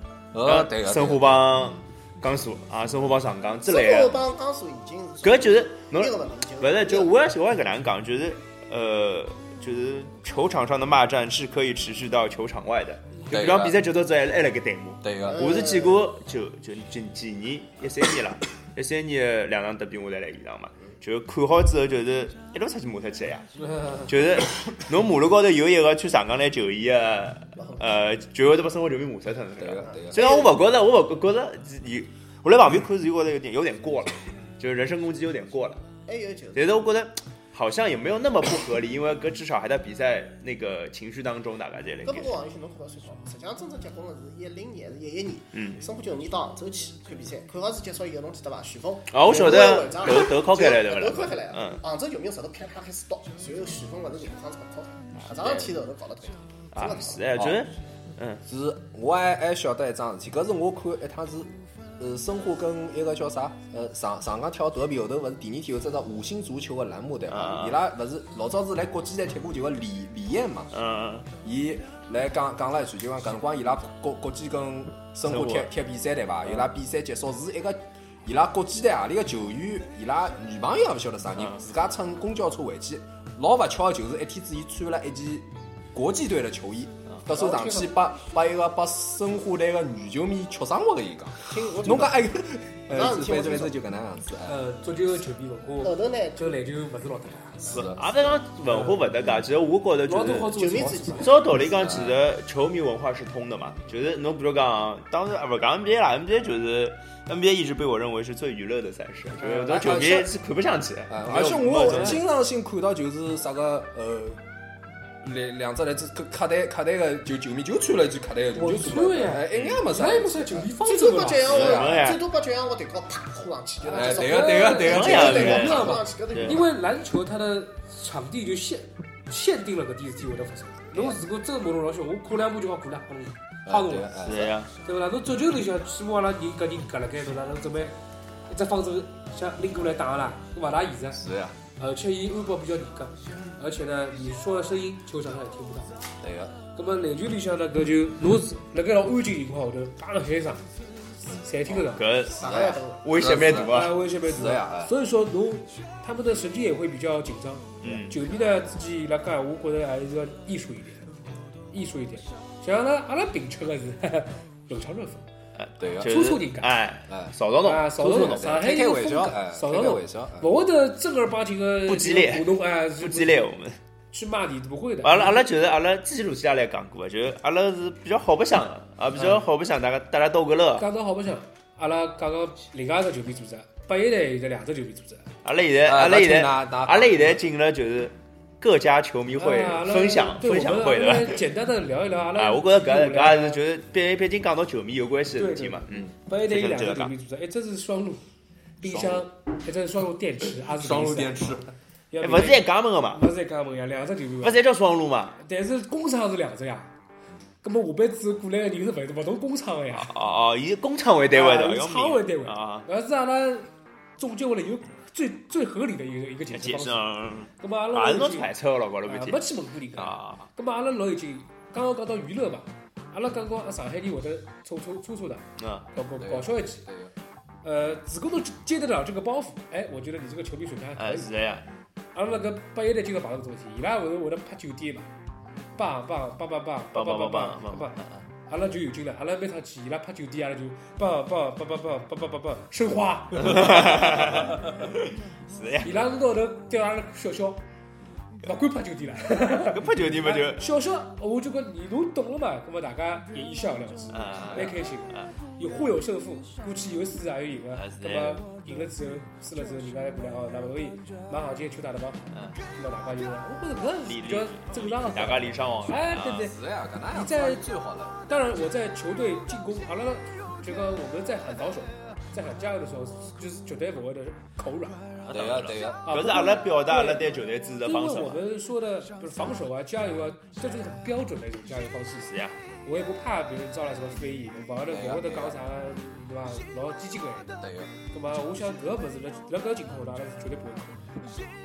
呃然后对个，申花帮江苏啊，申花帮上港之类生活的，帮江苏已经是搿就是侬另一个问题，勿是就我也喜欢搿能讲，就是呃，就是球场上的骂战是可以持续到球场外的，就对比个方比赛结束之后还还辣盖弹幕。对啊个，我是见过就就近几年一三年了，一三年两场德比我侪来现场嘛，就看好之后就是一路出去骂出 去呀，就是侬马路高头有一个穿上港来球衣的，呃，就会得把生活球迷骂死脱对个对个啊虽然我勿觉着，我勿觉着有，我来旁边看是觉着有点有点过了，就是人身攻击有点过了，还有就是但是我觉得。好像也没有那么不合理，因为搿至少还在比赛那个情绪当中，大概在那搿个不。过王宇轩侬看到最好，实际上真正结棍的是一零年是一一年，嗯，生活九年到杭州去看比赛，看好是结束以后侬记得伐？徐峰哦，我晓得，头头头敲开来对勿头敲开啦来？啊嗯，杭州球迷直头噼里啪啦开始倒，然后徐峰勿是情况操操，搿桩事体头头搞了头疼，啊真，是的哎，就是哦是我还还晓得一桩事体，搿是我看一趟是，呃，申花跟一个叫啥，呃，上上港跳德比后头勿是第二天有只只五星足球个栏目对伐啊？伊拉勿是老早子来国际赛踢过球个李李艳嘛，嗯，伊来讲讲了一句，就讲搿辰光伊拉国国际跟申花踢申花踢比赛对伐？伊拉比赛结束是一个。伊拉国际队何里个球员，伊拉女朋友也勿晓得啥啊人，自家乘公交车回去，老勿巧的就是一天子伊穿了一件国际队的球衣，啊到时候上去把把一个把申花队个女球迷吃伤活个伊讲，听我侬讲哎， 那呃，你是听我反正说反正就搿能样子，哎呃，足球球迷文后化头呢，跟篮球勿是老搭界，是的，阿不讲文化勿搭界，其实我觉得老就多好是，做球迷之间照道理讲，其实球迷文化是通的嘛。就是侬比如讲，当然勿讲 NBA 啦，NBA 就是 NBA 一直被我认为是最娱乐的赛事，就是很多球迷是看不上去。哎而且我经常性看到就是啥个呃。两两只来自客队客队个球球迷就穿了一件客队个球，我就穿了呀哎，一眼没伊啥拉。也没啥球迷方最式多嘛把。脚是的洋哎我，最多把脚洋我顶高啪呼上去，就那哎，种对个对个对个这对样子个对个对，个，呼上去，搿头因为篮球它的场地就限限定了搿点事体会得发生。侬如果真的某种老小，我跨两步就好跨两步，怕侬了，哎对呀，对勿啦？侬足球里向起码阿拉人搿人搿辣盖侬哪能准备一只方阵想拎过来打个啦，搿勿大啊现呃实。是呀，而且伊安保比较严格，而且呢，你说的声音球场上也听不到。对个。葛么篮球里向呢，搿就侬是辣盖老安静情况下头，打了谁上，侪听得到。搿上海头。危险蛮大哎，啊。危险蛮是呀哎所以说侬他们的神经也会比较紧张。嗯球迷呢自己来讲，我觉得还是要艺术一点，艺术一点。像阿拉阿拉秉承的是 论场论法，对个，就是粗粗点干哎，哎，少少弄，啊，少就是少那弄，种上海开人开的玩风笑格哎，少开少开弄玩笑哎，勿会得正儿八经的不激烈股东哎，不激烈，我们。去骂你不会的。阿拉阿拉就是阿拉之前录期阿拉也讲过，就是阿拉是比较好白相的，啊，比较好白相，大家大家逗个乐。讲到好白相，阿拉讲讲另外一个球迷组织，八一队现在两只球迷组织，阿拉现在，啊阿拉现在，那听哪哪阿拉现在进了就是各家球迷会啊阿拉分享对分享我们会阿拉的。简单的聊一聊 阿拉。啊，我觉得搿搿还是就是毕毕竟讲到球迷有关系的事体嘛，嗯，八一队有两个球迷组织，一只是双路冰箱，一只是双路电池，阿是双路电池，要哎比勿是一家门个嘛，勿是一家门呀，两只球迷勿门，是叫双路嘛，但是工厂是两只呀。葛么下辈子过来个人是勿勿同工厂个呀，哦哦，以工厂为单位啊的，以要厂为单位啊，搿是阿拉总结下来有最最合理的一个一个解释解方释式。啊，葛么阿拉还是老侬已经揣测了高头啊问没题去问过人家。啊，葛么阿拉老已经刚刚讲到娱乐嘛，阿拉讲讲上海人会得搓搓搓搓的，嗯，搞搞搞笑一记。对啊个，呃，如果能接得了这个包袱，哎，我觉得你这个球迷水平还可哎以。是的呀，阿拉那个八一队今朝碰到搿种事体，伊拉会会得拍酒店嘛，啊棒棒棒棒棒棒棒棒棒棒棒棒棒，阿拉就有劲了，阿拉每趟去伊拉拍酒店，阿拉就棒棒棒棒棒棒棒棒棒，申花， 是的呀，啊伊拉是到头对阿拉笑笑，勿管拍九点了。搿拍球你们 就哎小小，我就讲你侬懂了嘛，那么大家也一笑了哎之，啊蛮开心的。啊有互有胜负，估计有输也有赢的啊是，的那么赢了之后，输了之后，人家来过来哦，那么所以马上就球打得棒，啊，那么大家就，我觉得搿是比较正常的。大家礼尚往来哎，啊对对，是呀，搿能样你在子最好了。当然我在球队进攻，阿拉这个我们在喊倒手，在喊加油的时候，就是绝对不会的口软。对个对个，啊搿是阿拉表达阿拉对对球队支持的因为方式我嘛，们说的不是防守啊、加油啊，这就是很标准的一种加油方式。是呀，我也不怕别人招来什么非议，勿会得勿会得讲啥，对伐？老叽叽个人。对个。那么我想搿物事辣辣搿情况下，阿拉是绝对不会哭。